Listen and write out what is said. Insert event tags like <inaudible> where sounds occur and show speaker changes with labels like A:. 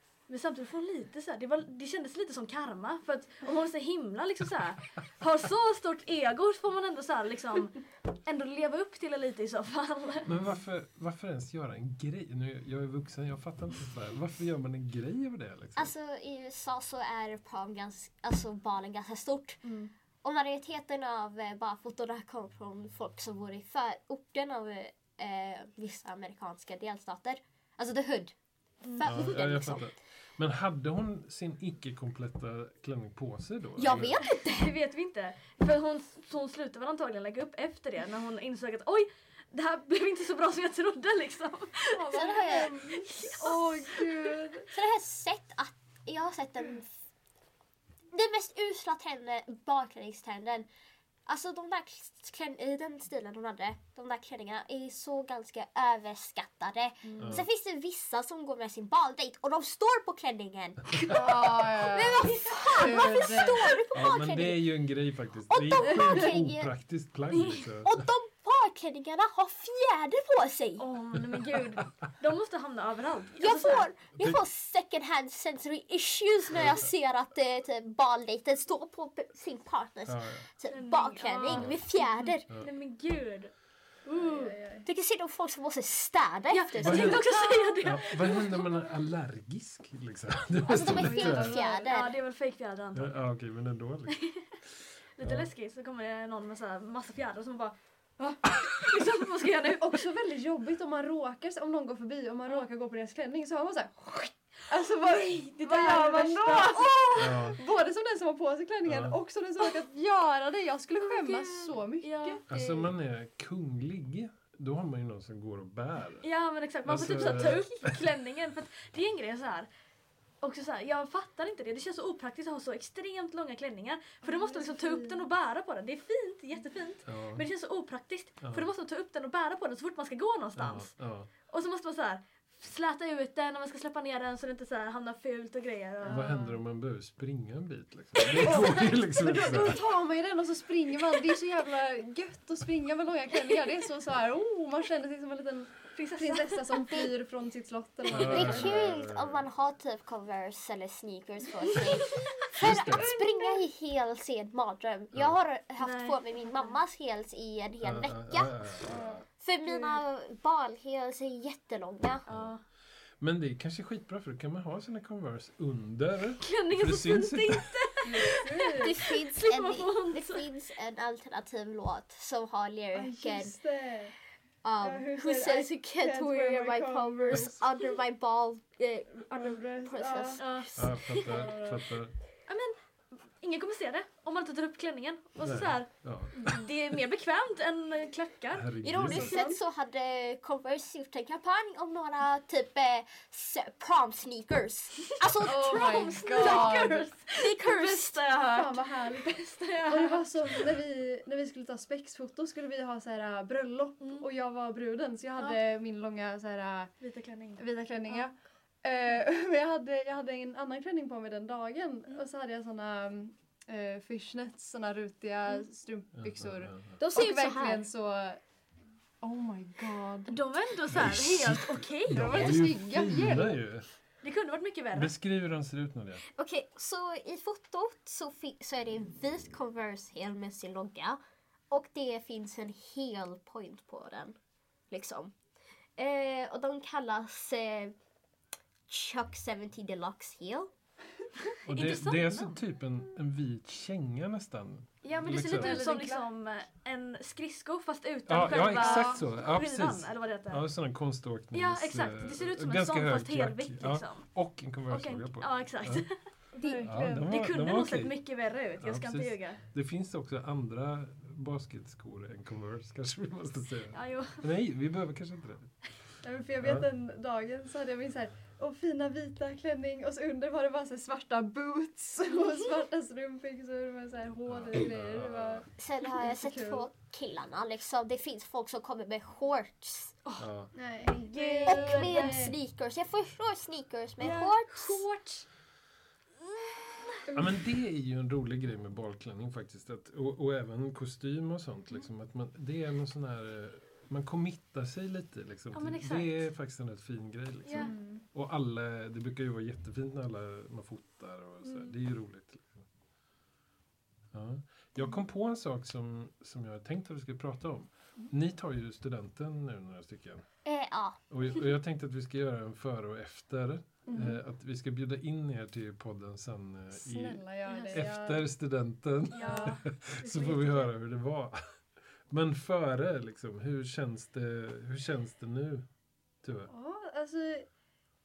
A: Men samtidigt får hon lite så här, det, var, det kändes lite som karma. För att om hon är så himla liksom så här, har så stort ego så får man ändå så här, liksom ändå leva upp till det lite i så fall.
B: Men varför, varför ens göra en grej? Nu, jag är vuxen, jag fattar inte. Så här. Varför gör man en grej av det? Liksom?
C: Alltså i USA så är prom ganska, alltså balen ganska stort.
A: Mm.
C: Och majoriteten av eh, barfotorna kommer från folk som bor i förorten av eh, vissa amerikanska delstater. Alltså the hood.
B: ja, ja,
C: Förorten
B: jag
C: liksom.
B: Men hade hon sin icke-kompletta klänning på sig då?
C: Jag
B: eller?
C: vet inte. <laughs>
A: Det vet vi inte. För hon, så hon slutade väl antagligen lägga upp efter det när hon insåg att oj, det här blev inte så bra som jag trodde liksom.
C: Sen har jag,
D: Åh gud.
C: sen har jag sett att jag har sett den den mest usla trenden, barklänningstrenden. Alltså de där klän, i den stilen hon hade, de där klänningarna är så ganska överskattade.
B: Ja.
C: Sen finns det vissa som går med sin baldejt och de står på klänningen. <laughs>
D: Ja, ja.
C: Men vad fan, varför står du på
B: Ja, men det
C: balklänningen?
B: är ju en grej faktiskt.
C: Och
B: Det är
C: de
B: ett opraktiskt plagg. <laughs> Liksom.
C: Och de barklänningarna har fjäder på sig.
A: Åh nej men gud. De måste hamna överallt.
C: Jag
A: Alltså,
C: får, jag får second hand sensory issues när jag ser att eh, typ baldejten står på sin partners
B: Ja, ja.
C: typ,
A: ja.
C: med fjäder.
A: Nej men gud.
C: Du kan se de folk som måste städa
A: Ja,
C: efter
A: jag
C: sig.
A: tänkte också säga det.
B: Ja, vad händer om man är allergisk? Liksom? <laughs> Det
C: Alltså de är fejkfjäder.
A: Ja det är väl fejkfjäder
B: Ja,
A: antagligen.
B: ja, okej, men ändå. Liksom. <laughs>
A: Lite
B: Ja.
A: läskigt så kommer det någon med så här massa fjädrar som bara Va? liksom, vad ska jag göra nu? <laughs>
D: Också väldigt jobbigt om man råkar, om någon går förbi och man råkar gå på deras klänning så har man så här. Alltså vad,
A: det
D: vad gör
A: är
D: man då?
A: värsta.
B: Ja.
D: Både som den som har på sig klänningen
B: Ja.
D: och som den som har råkat göra det. Jag skulle skämmas
A: Gud.
D: så mycket.
A: Ja.
B: Alltså man är kunglig. Då har man ju någon som går och bär.
A: Ja men exakt, man får typ
B: Alltså-
A: så här, ta upp klänningen för att det är en grej så här. Också så här, jag fattar inte det. Det känns så opraktiskt att ha så extremt långa klänningar. För du måste liksom ta upp den och bära på den. Det är fint, jättefint.
B: Ja.
A: Men det känns så opraktiskt.
B: Ja.
A: För du måste ta upp den och bära på den så fort man ska gå någonstans.
B: Ja.
A: Och så måste man så här släta ut den och man ska släppa ner den så det inte så här hamnar fult och grejer. Och...
B: Vad händer om man behöver springa en bit? Liksom? <laughs> Det liksom
D: då, då tar man ju den och så springer man. Det är så jävla gött att springa med långa klänningar. Det är så, så här, oh, man känner sig som en liten
A: Prinsessa.
D: prinsessa som flyr från sitt slott. Eller
C: Det är kul om man har typ Converse eller sneakers på sig. <laughs> För att springa i heels är en mardröm. Jag har haft
A: Nej.
C: på mig min mammas heels i en hel vecka. För mina balheels är jättelånga.
B: Men det är kanske skitbra för då kan man ha sina Converse under.
A: Klänningen så syns det inte.
C: Det finns, en, det finns en alternativ låt som har lyriken. Um,
D: Ja, hur
C: Who
D: säger
C: says you can't wear my Converse <laughs> under my ball eh, under
D: Under-
C: princess.
A: Ja.
B: Ja, fattar, fattar.
A: Ja, men ingen kommer se det om man inte tar upp klänningen. Och så, här,
B: Ja,
A: det är mer bekvämt än klackar.
B: herregud.
C: Ironiskt sett så hade Converse gjort en kampanj om några typ eh, prom sneakers. Alltså
D: Oh
C: prom sneakers! Sneakers.
A: bästa jag har
D: Fan
A: hört.
D: vad härligt.
A: Bästa jag
D: Och
A: har
D: det
A: hört.
D: var så när vi, när vi skulle ta spexfoto skulle vi ha så här bröllop
A: Mm.
D: och jag var bruden så jag hade min långa så här
A: Vita klänning.
D: vita klänning. Ja. Eh, <laughs> men jag hade, jag hade en annan klänning på mig den dagen
A: Mm.
D: och så hade jag såna uh, fishnets, såna rutiga
A: Mm.
D: strumpbyxor.
B: Ja, ja, ja.
C: De ser
D: Och
C: ut så här.
D: verkligen så... Oh my god.
A: De var ändå så här helt okej.
D: De var
B: De är
D: lite
B: ju
D: snygga.
B: fina ju.
A: Det kunde varit mycket värre.
B: Beskriv hur de ser ut Nadia.
C: Okej, så i fotot så, så är det en vit Converse-häl med sin logga. Och det finns en hel point på den. Liksom. Eh, och de kallas eh, Chuck 70 Deluxe Heel.
B: Och det, det är så typ en, en vit känga nästan.
A: Ja men det ser
B: Liksom.
A: lite ut som
D: Eller
A: liksom eh, en skridsko fast utan
B: Ja,
A: själva
B: ja exakt så. Ja, precis.
A: Eller vad det heter.
B: Ja, sån här konståknings...
A: Ja exakt, det ser ut som en sån fast helvitt liksom.
B: Ja, och en Converse-logga
A: en,
B: på.
A: ja exakt.
B: Ja. <laughs>
C: Det,
B: Ja, var,
A: Det kunde nog sett mycket värre ut, jag
B: Ja,
A: ska inte
B: precis.
A: ljuga.
B: Det finns också andra basketskor än Converse kanske vi måste säga.
A: Ja, jo.
B: Nej, vi behöver kanske inte det.
D: Ja, men för jag vet den dagen så hade jag min så här, och fina vita klänning och så under var det bara så här svarta boots och <laughs> svarta strumpbyxor med så här hål och grejer. Var...
C: sen har jag sett på killarna. Liksom. Det finns folk som kommer med shorts.
B: Ja.
D: Nej.
C: Och med sneakers. Jag förstår sneakers med
A: Ja,
C: shorts.
A: Shorts.
B: ja, men det är ju en rolig grej med balklänning faktiskt. Att, och, och även kostym och sånt. Liksom, att man, det är någon sån här... Man committar sig lite. Liksom.
A: Ja, men
B: Det- är faktiskt en rätt fin grej. Liksom.
D: Mm.
B: Och alla, det brukar ju vara jättefint när alla, man fotar och så.
A: Mm.
B: Det är ju roligt. Liksom. Ja. Jag kom på en sak som, som jag tänkte att vi skulle prata om. Ni tar ju studenten nu några stycken.
C: Eh, ja.
B: Och, och jag tänkte att vi ska göra en före och efter.
D: Mhm.
B: Eh, att vi ska bjuda in er till podden sen eh, i,
D: Snälla gör det.
B: efter studenten.
D: Ja. <laughs>
B: Så får vi höra hur det var. Men före, liksom, hur känns det, hur känns det nu? Tuve?
D: Ja, alltså...